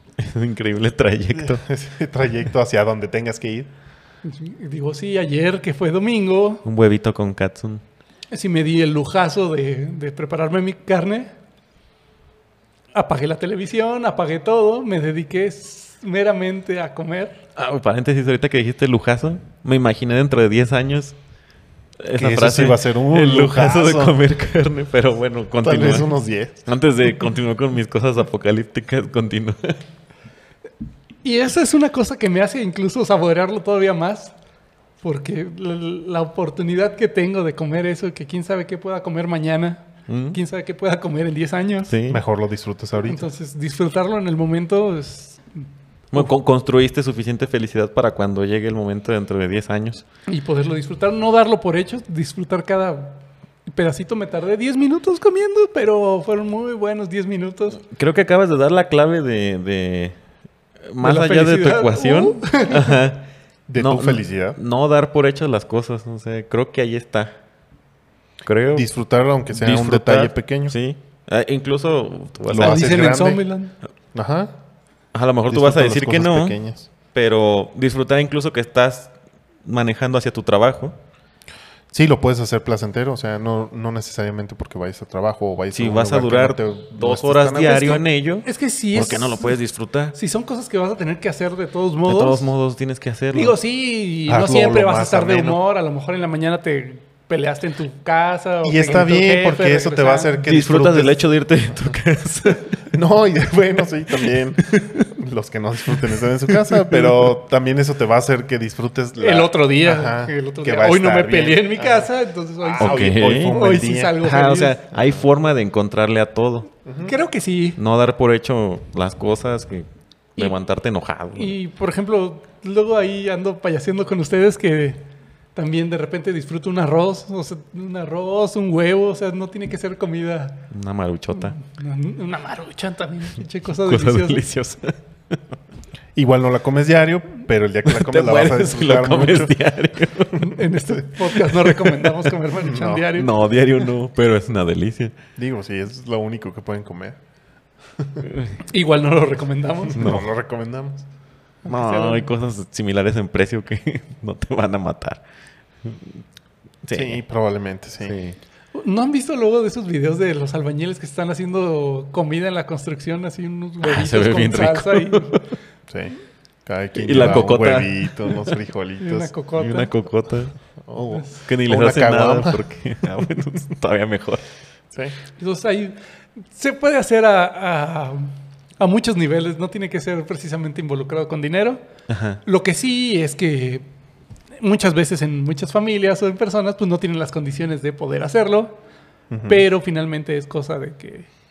es un increíble trayecto. ese trayecto hacia donde tengas que ir. Y Digo, sí, ayer que fue domingo, Un huevito con katsun. sí me di el lujazo de, de prepararme mi carne. Apagué la televisión, apagué todo, me dediqué s- meramente a comer. Ah, paréntesis, ahorita que dijiste lujazo, me imaginé dentro de 10 años esa eso frase. sí va a ser un el lujazo, de lujazo. comer carne, pero bueno, Tal continúa. vez unos 10. Antes de continuar con mis cosas apocalípticas, continúa. Y esa es una cosa que me hace incluso saborearlo todavía más, porque la, la oportunidad que tengo de comer eso, que quién sabe qué pueda comer mañana, Mm. quién sabe qué pueda comer en 10 años. Sí. Mejor lo disfrutas ahorita. Entonces, disfrutarlo en el momento es Bueno, con- construiste suficiente felicidad para cuando llegue el momento dentro de 10 años. y poderlo disfrutar, no darlo por hecho, disfrutar cada pedacito. Me tardé 10 minutos comiendo, pero fueron muy buenos 10 minutos. Creo que acabas de dar la clave de... de- más la allá de tu felicidad. ecuación. Uh. Ajá. De No, tu felicidad. No, dar por hechas las cosas, no sé. Creo que ahí está. Creo. Disfrutar aunque sea un disfrutar, detalle pequeño. Sí. Ah, incluso tú vas Lo a, Lo haces dicen en grande. Zombieland. Ajá. a lo mejor tú vas a Disfruta las decir que cosas no, pequeñas. pero disfrutar incluso que estás manejando hacia tu trabajo. Sí, lo puedes hacer placentero, o sea, no, no necesariamente porque vayas a trabajo o vayas Si a un vas a durar lugar que no te- no dos estés horas tan a gusto. diario en ello, Es que si ¿por es- qué no lo puedes disfrutar? Si son cosas que vas a tener que hacer de todos De modos. todos modos tienes que hacerlo. Digo, sí, y no Hazlo siempre lo vas a más estar de ameno. humor. A lo mejor en la mañana te peleaste en tu casa. o Y te- está con tu bien, jefe, porque eso te va a hacer que Disfrutas del disfrutes. hecho de irte de tu casa. No, y bueno, sí, también los que no disfruten están en su casa, pero también eso te va a hacer que disfrutes la- El otro día. Ajá, el otro que día. va a Hoy no me estar peleé bien. en mi Ah, casa, entonces hoy, sí- ah, hoy- Ok. hoy fue un hoy buen sí día. salgo Ajá, o feliz. sea, hay forma de encontrarle a todo. Creo que sí. No dar por hecho las cosas, que Y- levantarte enojado. Y por ejemplo, luego ahí ando payaseando con ustedes que también de repente disfruto un arroz, o sea, un arroz, un huevo, o sea, no tiene que ser comida, Una maruchota. una, una maruchan también, pinche cosa Cosa deliciosa. deliciosa. Igual no la comes diario, pero el día que la Te comes la vas a mueres y disfrutar lo comes mucho. diario. En este podcast no recomendamos comer maruchan No, diario. No, diario no, pero es una delicia. Digo, sí, es lo único que pueden comer. Igual no lo recomendamos. No, lo recomendamos. sea- No, hay cosas similares en precio que no te van a matar. Sí, probablemente, sí. sí. ¿No han visto luego de esos videos de los albañiles que están haciendo comida en la construcción, así unos huevitos se ve con bien rico. salsa y, sí. Cada quien Y la lleva un cocota. huevito, unos y una frijolitos. Oh, cocota? Y una cocota. o- Que ni o les una hace nada caguama. porque ah, bueno, todavía mejor. Sí. Entonces ahí se puede hacer a, a- a muchos niveles, no tiene que ser precisamente involucrado con dinero. Ajá. Lo que sí es que muchas veces en muchas familias o en personas pues no tienen las condiciones de poder hacerlo, pero finalmente es cosa de que